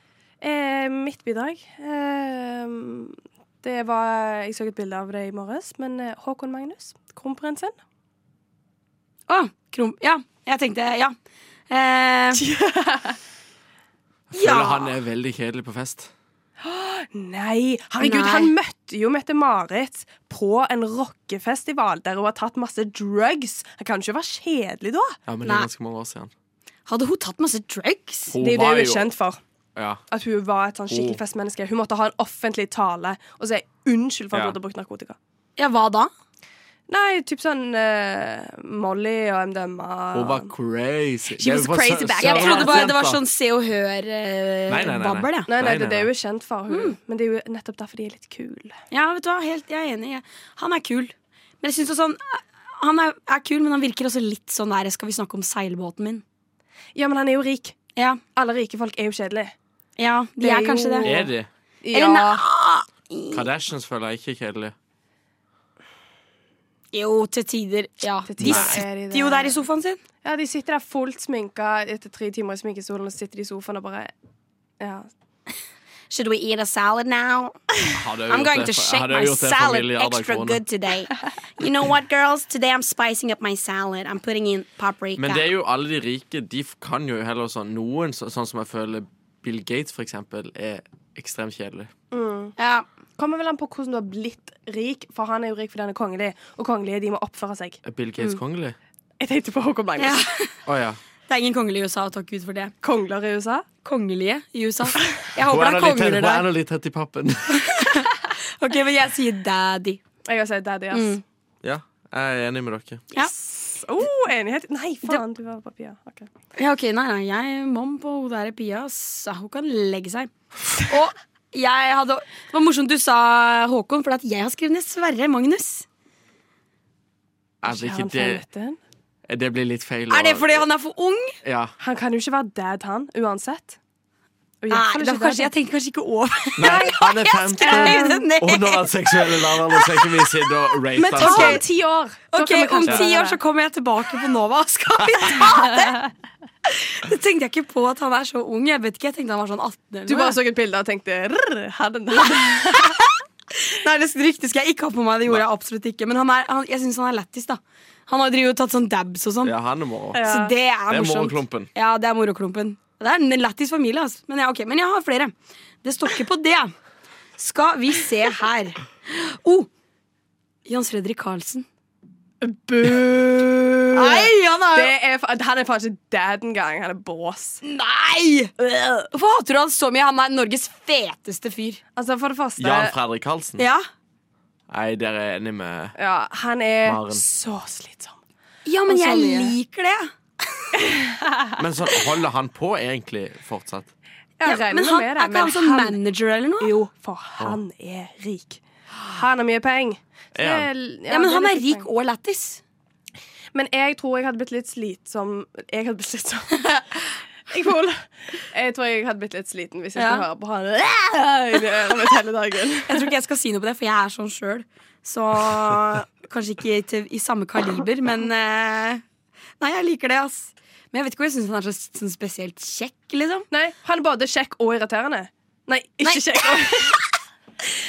Eh, mitt bidrag eh, Det var Jeg så et bilde av det i morges, men eh, Håkon Magnus, kronprinsen Å, krum... Ja, jeg tenkte ja. Eh, Jeg føler Ja. han er veldig kjedelig på fest. Nei! Herregud, Nei. han møtte jo Mette-Marit på en rockefestival der hun har tatt masse drugs. Han kan ikke være kjedelig da. Ja, men det Nei. er ganske mange år siden. hadde hun tatt masse drugs? Hun Det er jo det var hun er jo- kjent for. Ja. At hun var et sånn skikkelig Oh. festmenneske. Hun måtte ha en offentlig tale og si unnskyld for Ja. at hun hadde brukt narkotika. Ja, hva da? Nei, typ sånn eh, Molly og MDMA. Hun var Um, crazy. Det er jo was bare crazy sø- back Jeg Ja, søren trodde hans bare det var jenta. sånn se og Nei, eh, nei, nei, nei. hør-babler, jeg. Nei, Nei, nei, det, nei, det er nei. jo kjent for hun Men det er jo nettopp derfor de er litt kul Ja, vet du hva, helt, jeg er enig. jeg. Han er kul. Men jeg synes også han, han er, er kul, men han virker også litt sånn der Skal vi snakke om seilbåten min? Ja, men han er jo rik Ja, Alle rike folk er jo kjedelige ja de Det er er kanskje jo- det. Er de? Ja, Eller nei, Kardashians føler jeg ikke er kjedelig. Jo, til tider. Ja. Til De tider er de sitter det. jo der i sofaen sin. Ja, de sitter der fullt sminka etter tre timer i sminkestolen, og så sitter de i sofaen og bare Ja. Should we eat a salad now? Hadde jeg I'm gjort det going to for- shake hadde jeg my gjort det for salad milliarder extra kroner. good today. You know what, girls? Today I'm spicing up my salad. I'm putting in paprika. Men det er jo alle de rike, de f- kan jo heller sånn Noen, så, sånn som jeg føler Bill Gates, for eksempel, er ekstremt kjedelig. ja. Kommer vel an på hvordan du har blitt rik, for han er jo rik fordi han er kongelig, og kongelige de må oppføre seg. Er Bill Gates Mm. kongelig? Jeg tenkte på Håkon Magnus. Ja. Å ja. det er ingen kongelige i USA, og takk Gud for det. Kongler i USA. Kongelige i USA. Jeg Hun håper er det nå litt er kongler tett- hun er der. nå litt tett i pappen. Ok, men jeg sier daddy. Jeg har sett Daddy, ass. Mm. ja, jeg er enig med dere. Oh, enighet. Nei, faen, du var på Pia. Ok. Ja, ok, nei, nei, jeg mom på hun der Pia, så hun kan legge seg. Og jeg hadde Det var morsomt du sa Håkon, for at jeg har skrevet ned Sverre Magnus. Altså, Er ikke han det, femten? det blir litt feil. Er det og- fordi han er for ung? Ja. Han kan jo ikke være dad, han, uansett. Og i Nei, hvert fall da, ikke kanskje, daddy. jeg tenkte kanskje ikke over. Nei, han er 15. Skriv det ned. Og når han seksuelle lavalder, så er ikke vi sitte og rate Men han ta- sånn. Om ti år! Da Ok, kan vi Om kanskje ti være år så kommer jeg tilbake på Nova. Skal vi ta det? Det tenkte jeg ikke på at han er så ung. Jeg vet ikke, jeg tenkte han var sånn 18 Du eller bare noe. så et bilde og tenkte rrr, her den her. Nei, det ryktet skal jeg ikke ha på meg. Det gjorde jeg absolutt ikke. Men han er, han, jeg syns han er lættis, da. Han har drivet og tatt sånn dabs og sånn. Ja, han er moro. Ja. Så det er Det er morsomt. moroklumpen. Ja, det er moroklumpen. Det er en lættis familie, altså. Men, ja, ok, men jeg har flere. Det står ikke på det. Skal vi se her. Oh! Jans Fredrik Karlsen. Nei, han er jo Det er, fa- han er faen ikke dad engang. Han er bås. Nei! Hvorfor hater du han så mye? Han er Norges feteste fyr. Altså, for det første Jan Fredrik Karlsen? Ja, Nei, der er jeg enig med ja, Han er Maren. så slitsom. men Og så jeg mye. liker det. Men så holder han på egentlig fortsatt. Jeg Ja, regner men han, med det, er ikke han sånn manager eller noe? Jo, for han er rik. Han har mye penger. Så det Er han? er- Ja, men det han er litt rik penger. og lættis. Men jeg tror jeg hadde blitt litt slitsom Jeg hadde blitt slitsom. Jeg, får- jeg tror jeg hadde blitt litt sliten hvis jeg Ja. skulle høre på han i ørene mitt hele dagen. Jeg tror ikke jeg skal si noe på det, for jeg er sånn sjøl. Så kanskje ikke til, i samme kaliber, men eh, Nei, jeg liker det, ass. Men jeg vet ikke hvor jeg syns han er så sånn spesielt kjekk, liksom. Nei, han er både kjekk og irriterende. Nei, ikke Nei. kjekk. Og...